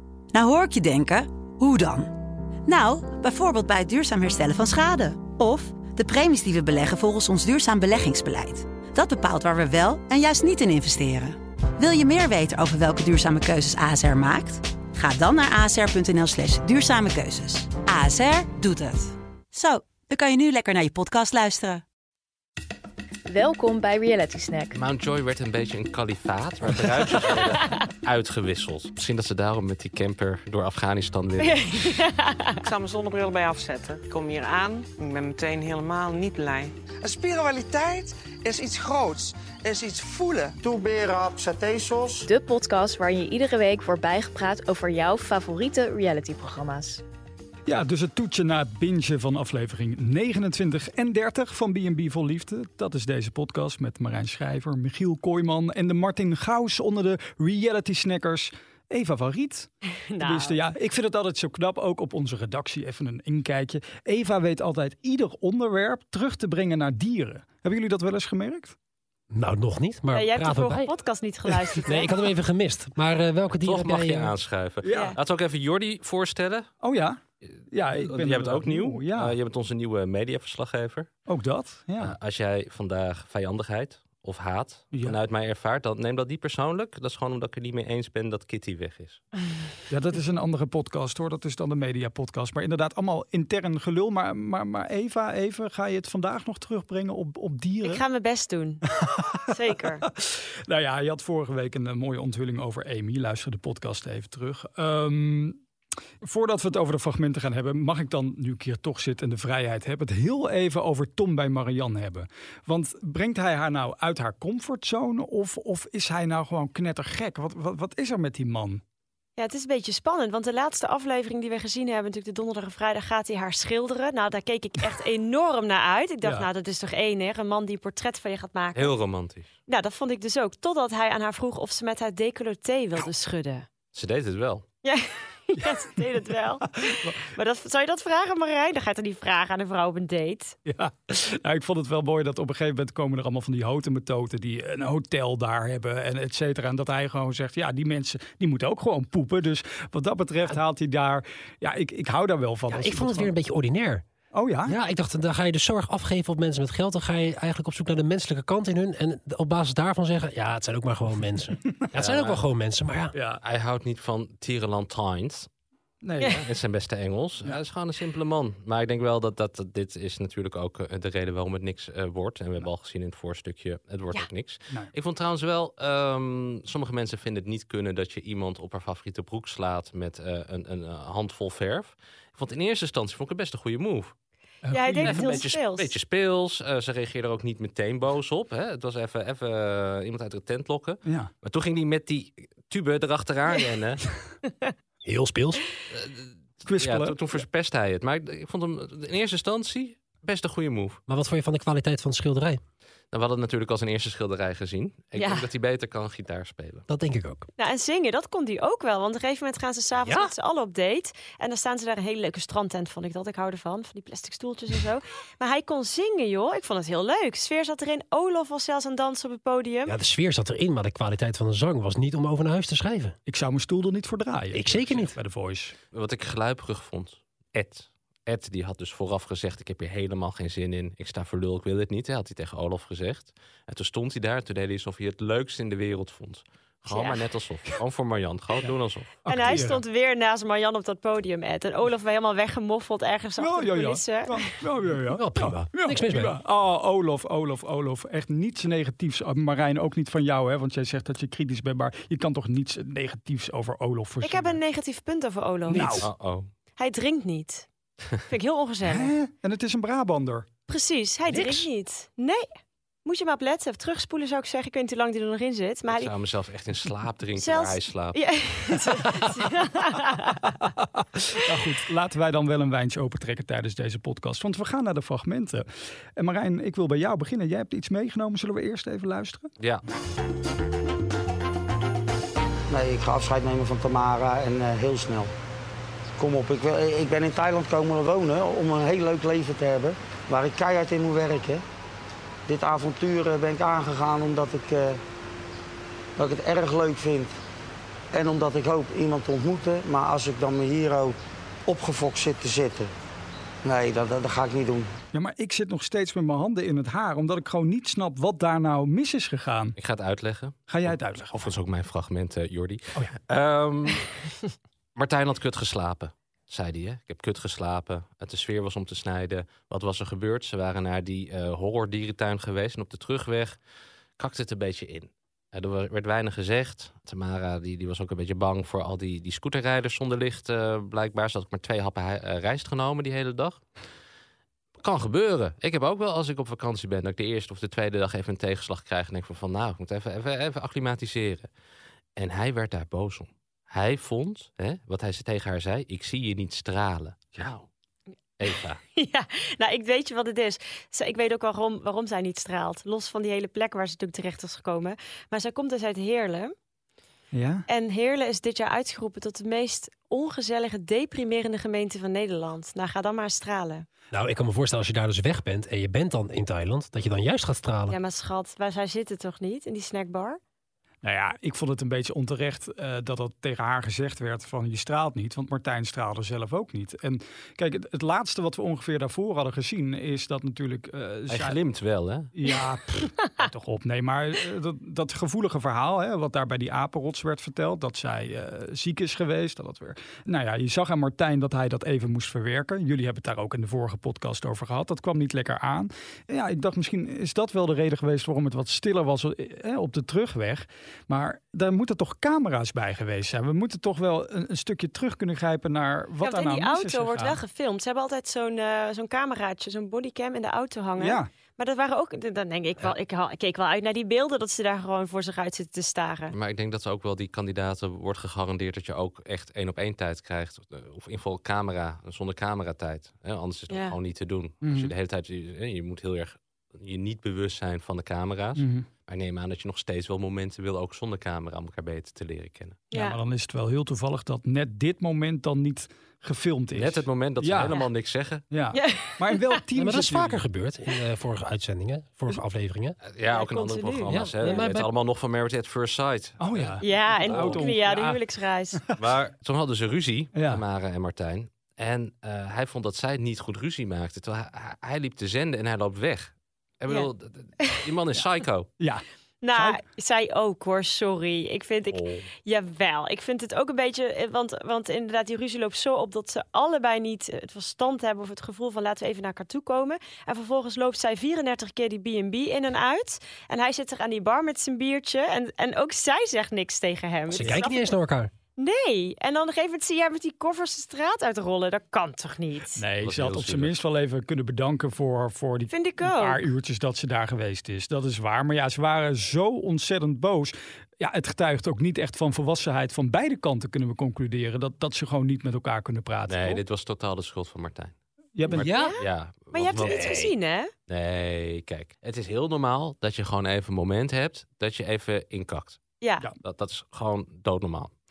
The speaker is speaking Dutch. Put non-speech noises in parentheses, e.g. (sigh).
Nou hoor ik je denken, hoe dan? Nou, bijvoorbeeld bij het duurzaam herstellen van schade. Of de premies die we beleggen volgens ons duurzaam beleggingsbeleid. Dat bepaalt waar we wel en juist niet in investeren. Wil je meer weten over welke duurzame keuzes ASR maakt? Ga dan naar asr.nl slash duurzame keuzes. ASR doet het. Zo, dan kan je nu lekker naar je podcast luisteren. Welkom bij Reality Snack. Mountjoy werd een beetje een kalifaat waar bruidjes werden uitgewisseld. Misschien dat ze daarom met die camper door Afghanistan willen. Ik zal mijn zonnebril erbij afzetten. Ik kom hier aan. Ik ben meteen helemaal niet blij. Spiritualiteit is iets groots, is iets voelen. Toeberen, satésos. De podcast waarin je iedere week wordt bijgepraat over jouw favoriete realityprogramma's. Ja, dus het toetje na het bingen van aflevering 29 en 30 van B&B Vol Liefde. Dat is deze podcast met Marijn Schrijver, Michiel Kooijman en de Martin Gauws onder de reality snackers. Eva van Riet. Tenminste, ja, ik vind het altijd zo knap, ook op onze redactie, even een inkijkje. Eva weet altijd ieder onderwerp terug te brengen naar dieren. Hebben jullie dat wel eens gemerkt? Nou, nog niet, maar Ja, jij hebt de praat vorige erbij. podcast niet geluisterd. Nee, ik had hem even gemist. Maar eh, welke dieren Toch mag jij, je eh, aanschuiven. Ja. Laten we ook even Jordi voorstellen. Oh ja. Ja, ik ben Eh, Jij bent inderdaad ook nieuw. Ja, Eh, jij bent onze nieuwe mediaverslaggever. ook dat. Ja. Eh, als jij vandaag vijandigheid of haat Ja. vanuit mij ervaart, dan neem dat niet persoonlijk. Dat is gewoon omdat ik het niet mee eens ben dat Kitty weg is. Ja, dat is een andere podcast hoor. Dat is dan de media podcast. Maar inderdaad, allemaal intern gelul. Maar, maar, maar Eva, even, ga je het vandaag nog terugbrengen op, op dieren? Ik ga mijn (laughs) best doen. Zeker. Nou ja, je had vorige week een, eh, mooie onthulling over Amy. Luister de podcast even terug. Ehm, voordat we het over de fragmenten gaan hebben, mag ik dan, nu ik hier toch zit en de vrijheid heb, het heel even over Tom bij Marianne hebben. Want brengt hij haar nou uit haar comfortzone of, of is hij nou gewoon knettergek? Wat, wat, wat is er met die man? Ja, het is een beetje spannend, want de laatste aflevering die we gezien hebben, natuurlijk de donderdag en vrijdag, gaat hij haar schilderen. Nou, daar keek ik (laughs) echt enorm naar uit. Ik dacht, Ja. nou, dat is toch enig, een man die een portret van je gaat maken. Heel romantisch. Nou, dat vond ik dus ook, totdat hij aan haar vroeg of ze met haar decolleté wilde schudden. Ze deed het wel. Ja, (laughs) ja ze deed het wel. (laughs) Maar dat, zou je dat vragen, Marijn? Dan gaat hij die vragen aan een vrouw op een date. (laughs) Eh, Ja, nou, ik vond het wel mooi dat op een gegeven moment komen er allemaal van die hotenmetoten die een hotel daar hebben en et cetera. En dat hij gewoon zegt, ja, die mensen die moeten ook gewoon poepen. Dus wat dat betreft haalt hij daar, ja, ik, ik hou daar wel van. ja, als ik iemand vond het weer een beetje ordinair. gewoon- Oh ja? Ah. Ja, ik dacht, dan ga je dus zo erg afgeven op mensen met geld. Dan ga je eigenlijk op zoek naar de menselijke kant in hun. En op basis daarvan zeggen, ja, het zijn ook maar gewoon (laughs) mensen. Ja, het zijn ook wel gewoon mensen, maar ja. Ja, Hij houdt niet van tierenlantines. nee. Ja. Het zijn beste Engels. Ja. Hij is gewoon een simpele man. Maar ik denk wel dat, dat, dat dit is natuurlijk ook eh, de reden waarom het niks eh, wordt. En we hebben al gezien in het voorstukje, het wordt ook niks. Nee. Ik vond trouwens wel, ehm, sommige mensen vinden het niet kunnen dat je iemand op haar favoriete broek slaat met eh, een, een eh, handvol verf. Ik vond in eerste instantie vond ik het best een goede move. Ja, hij deed het Even heel een beetje, sp- speels. beetje speels. Eh, ze reageerde er ook niet meteen boos op. Hè? Het was even, even eh, iemand uit de tent lokken. Ja. Maar toen ging die met die tube erachteraan rennen. Heel speels. Kwispelen. Ja, toen, toen verpest hij het. Maar ik, ik vond hem in eerste instantie best een goede move. Maar wat vond je van de kwaliteit van de schilderij? Nou, we hadden het natuurlijk als een eerste schilderij gezien. Ik Ja. denk dat hij beter kan gitaar spelen. Dat denk ik ook. Nou, en zingen, dat kon die ook wel. Want op een gegeven moment gaan ze s'avonds Ja? met z'n allen op date. En dan staan ze daar een hele leuke strandtent, vond ik dat. Ik hou ervan, van die plastic stoeltjes en zo. (laughs) Maar hij kon zingen, joh. Ik vond het heel leuk. Sfeer zat erin. Olaf was zelfs aan het dansen op het podium. Ja, de sfeer zat erin, maar de kwaliteit van de zang was niet om over naar huis te schrijven. Ik zou mijn stoel er niet voor draaien. Ik zeker niet. Bij de Voice. Wat ik gluiperig vond, Ed. Ed die had dus vooraf gezegd, ik heb hier helemaal geen zin in. Ik sta voor lul, ik wil het niet. hè, had hij tegen Olaf gezegd. En toen stond hij daar, toen deed hij alsof hij het leukste in de wereld vond. Gewoon Ja. maar net alsof. Gewoon voor Marjan. Gewoon doen alsof. en hij stond weer naast Marianne op dat podium, Ed. En Olaf was helemaal weggemoffeld ergens Ja, achter ja, de ja. coulissen. Ja, ja, ja, ja. Wel prima. Ja, Niks mis mee. prima. Oh, Olof, Olof, Olof. Echt niets negatiefs. eh, Marijn, ook niet van jou, hè? Want jij zegt dat je kritisch bent, maar je kan toch niets negatiefs over Olof Ik voorzien? heb een negatief punt over Olaf. Niet. Oh-oh. Hij drinkt niet. Vind ik heel ongezellig. Hè? En het is een Brabander. Precies, hij drinkt niet. Nee. Moet je maar op letten. Terugspoelen zou ik zeggen. Ik weet niet hoe lang die er nog in zit. Maar Ik zou mezelf echt in slaap drinken Zelfs- waar hij slaapt. Ja. Nou goed, laten wij dan wel een wijntje opentrekken tijdens deze podcast. Want we gaan naar de fragmenten. En Marijn, ik wil bij jou beginnen. Jij hebt iets meegenomen. Zullen we eerst even luisteren? Ja. Nee, ik ga afscheid nemen van Tamara en eh, heel snel. Kom op, ik, wil- ik ben in Thailand komen wonen om een heel leuk leven te hebben. Waar ik keihard in moet werken. Dit avontuur eh, ben ik aangegaan omdat ik, eh, dat ik het erg leuk vind. En omdat ik hoop iemand te ontmoeten. Maar als ik dan me hier ook opgefokt zit te zitten. Nee, dat, dat, dat ga ik niet doen. Ja, maar ik zit nog steeds met mijn handen in het haar, omdat ik gewoon niet snap wat daar nou mis is gegaan. Ik ga het uitleggen. Ga jij het uitleggen? Of dat is ook mijn fragment, eh, Jordi. (laughs) Oh Ehm, Martijn had kut geslapen, zei hij. Hè? Ik heb kut geslapen. Het de sfeer was om te snijden. Wat was er gebeurd? Ze waren naar die eh horror dierentuin geweest. En op de terugweg kakte het een beetje in. Eh, er wa- werd weinig gezegd. Tamara die, die was ook een beetje bang voor al die, die scooterrijders zonder licht. eh, blijkbaar. Ze had ook maar twee happen hij- eh, rijst genomen die hele dag. Kan gebeuren. Ik heb ook wel als ik op vakantie ben... dat ik de eerste of de tweede dag even een tegenslag krijg... en denk van, van nou, ik moet even, even, even acclimatiseren. En hij werd daar boos om. Hij vond, hè, wat hij ze- tegen haar zei... ik zie je niet stralen. Nou, Eva. Ja, nou, ik weet je wat het is. Ze- Ik weet ook waarom, waarom zij niet straalt. Los van die hele plek waar ze natuurlijk terecht is gekomen. Maar zij komt dus uit Heerlen. Ja? En Heerlen is dit jaar uitgeroepen tot de meest ongezellige, deprimerende gemeente van Nederland. Nou, ga dan maar stralen. Nou, ik kan me voorstellen als je daar dus weg bent en je bent dan in Thailand, dat je dan juist gaat stralen. Ja, maar schat, waar zij zitten toch niet? In die snackbar? Nou ja, ik vond het een beetje onterecht eh, dat dat tegen haar gezegd werd van je straalt niet, want Martijn straalde zelf ook niet. En kijk, het, het laatste wat we ongeveer daarvoor hadden gezien is dat natuurlijk... eh, Hij zij- glimt wel, hè? Ja, pff, houd toch op. Nee, maar eh, dat, dat gevoelige verhaal, hè, wat daar bij die apenrots werd verteld, dat zij eh, ziek is geweest. Dat dat weer... Nou ja, je zag aan Martijn dat hij dat even moest verwerken. Jullie hebben het daar ook in de vorige podcast over gehad. Dat kwam niet lekker aan. En Ja, ik dacht misschien is dat wel de reden geweest waarom het wat stiller was eh, op de terugweg. Maar daar moeten toch camera's bij geweest zijn. We moeten toch wel een, een stukje terug kunnen grijpen naar wat ja, daar want in nou die mis is auto wordt wel gegaan. gefilmd. Ze hebben altijd zo'n eh, zo'n cameraatje, zo'n bodycam in de auto hangen. Ja, Maar dat waren ook, dan denk ik wel, ik ha- keek wel uit naar die beelden dat ze daar gewoon voor zich uit zitten te staren. Maar ik denk dat ze ook wel die kandidaten wordt gegarandeerd dat je ook echt één op één tijd krijgt. Eh, Of in ieder geval camera, zonder cameratijd. Hè, anders is dat Ja. gewoon niet te doen. Als je de hele tijd, je je moet heel erg je niet bewust zijn van de camera's. Mhm. Maar neem aan dat je nog steeds wel momenten wil, ook zonder camera, om elkaar beter te leren kennen. Ja, maar dan is het wel heel toevallig dat net dit moment dan niet gefilmd is. Net het moment dat Ja. ze helemaal niks zeggen. Ja. Ja. (laughs) Maar in welk team Ja, maar dat is zitten vaker gebeurd in eh, vorige uitzendingen, vorige afleveringen. Eh, Ja, ook in andere continu. programma's. Ja. Hè. We Ja, maar weten bij- allemaal nog van Married at First Sight. jullie? Oh ja. Ja, De en auto. Oeklia, de Ja. (laughs) huwelijksreis. (laughs) Maar toen hadden ze ruzie, Ja. Tamara en Martijn. En eh, hij vond dat zij niet goed ruzie maakte. Terwijl hij, hij- hij liep te zenden en hij loopt weg. Ik bedoel, d- d- die man is (laughs) psycho. Ja. Nou, zij ook hoor, sorry. Ik vind, ik, Oh. jawel, ik vind het ook een beetje, eh, want, want inderdaad, die ruzie loopt zo op dat ze allebei niet eh, het verstand hebben of het gevoel van laten we even naar elkaar toe komen. En vervolgens loopt zij 34 keer die B&B in en uit. En hij zit er aan die bar met zijn biertje en, en ook zij zegt niks tegen hem. Ze Het is kijken niet eens naar elkaar. Nee, en dan op een gegeven moment zie jij met die koffers de straat uitrollen. Dat kan toch niet? Nee, was ze heel had op zijn zielig. minst wel even kunnen bedanken voor, voor die Vind ik ook. paar uurtjes dat ze daar geweest is. Dat is waar. Maar ja, ze waren zo ontzettend boos. Ja, het getuigt ook niet echt van volwassenheid van beide kanten kunnen we concluderen. Dat, dat ze gewoon niet met elkaar kunnen praten. Nee, toch? dit was totaal de schuld van Martijn. Jij bent... Ja? Ja, Ah, Maar je hebt het want- niet gezien, hè? Nee, kijk. Het is heel normaal dat je gewoon even een moment hebt dat je even inkakt. Ja. Ja. Dat, dat is gewoon doodnormaal.